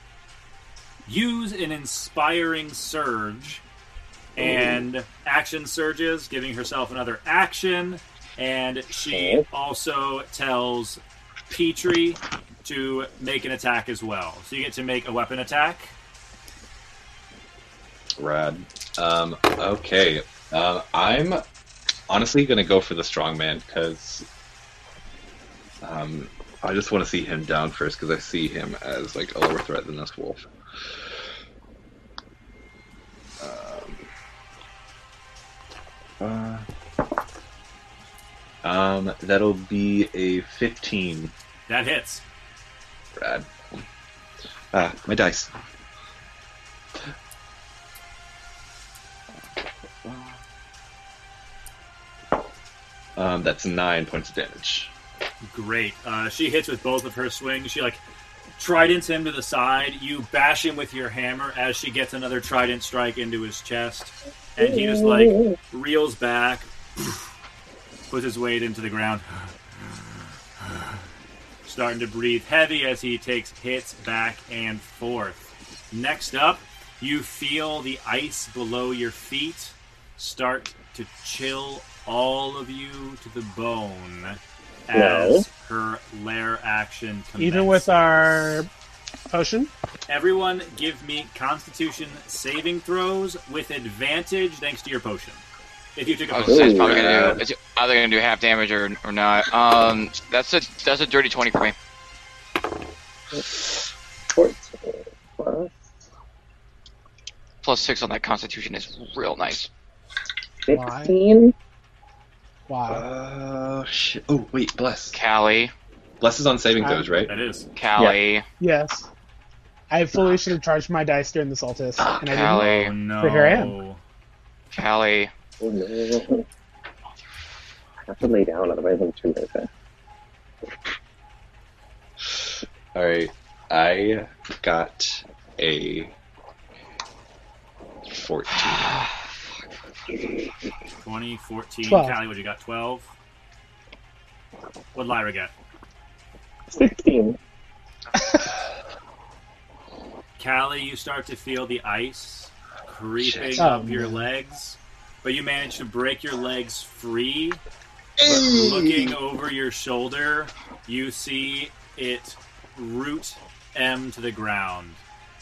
use an inspiring surge and action surges, giving herself another action. And she Okay. also tells Petrie to make an attack as well. So you get to make a weapon attack. Rad. Um, okay. Um, I'm honestly going to go for the strongman because um, I just want to see him down first because I see him as like a lower threat than this wolf. Um, uh, um, that'll be a 15. That hits. Rad. Ah, my dice. Um, that's nine points of damage. Great. Uh, she hits with both of her swings. She like tridents him to the side. You bash him with your hammer as she gets another trident strike into his chest, and he just like reels back, puts his weight into the ground, starting to breathe heavy as he takes hits back and forth. Next up, you feel the ice below your feet start to chill all of you to the bone as her lair action commences. Even with our potion, Everyone give me constitution saving throws with advantage thanks to your potion. If you took a I was Oh, potion. gonna say, it's probably Ooh, gonna rad. do, it's either gonna do half damage or, or not. Um, that's a that's a dirty twenty for me. 14 plus Plus six on that Constitution is real nice. 16. wow. Uh, shit. Oh, wait, bless. Callie, Bless is on saving Uh, throws, right? That is. Callie, Yes, I fully should have charged my dice during the Altus, and I didn't. Callie, Oh, no. So here I Callie. Oh, no. I have to lay down, otherwise I'm too nervous. Uh, All right. I got a 14. 20, 14. Twelve. Callie, what you got? 12. What'd Lyra get? 16. Callie, you start to feel the ice creeping Shit. up Oh, your man. legs, but you manage to break your legs free. But looking over your shoulder, you see it root M to the ground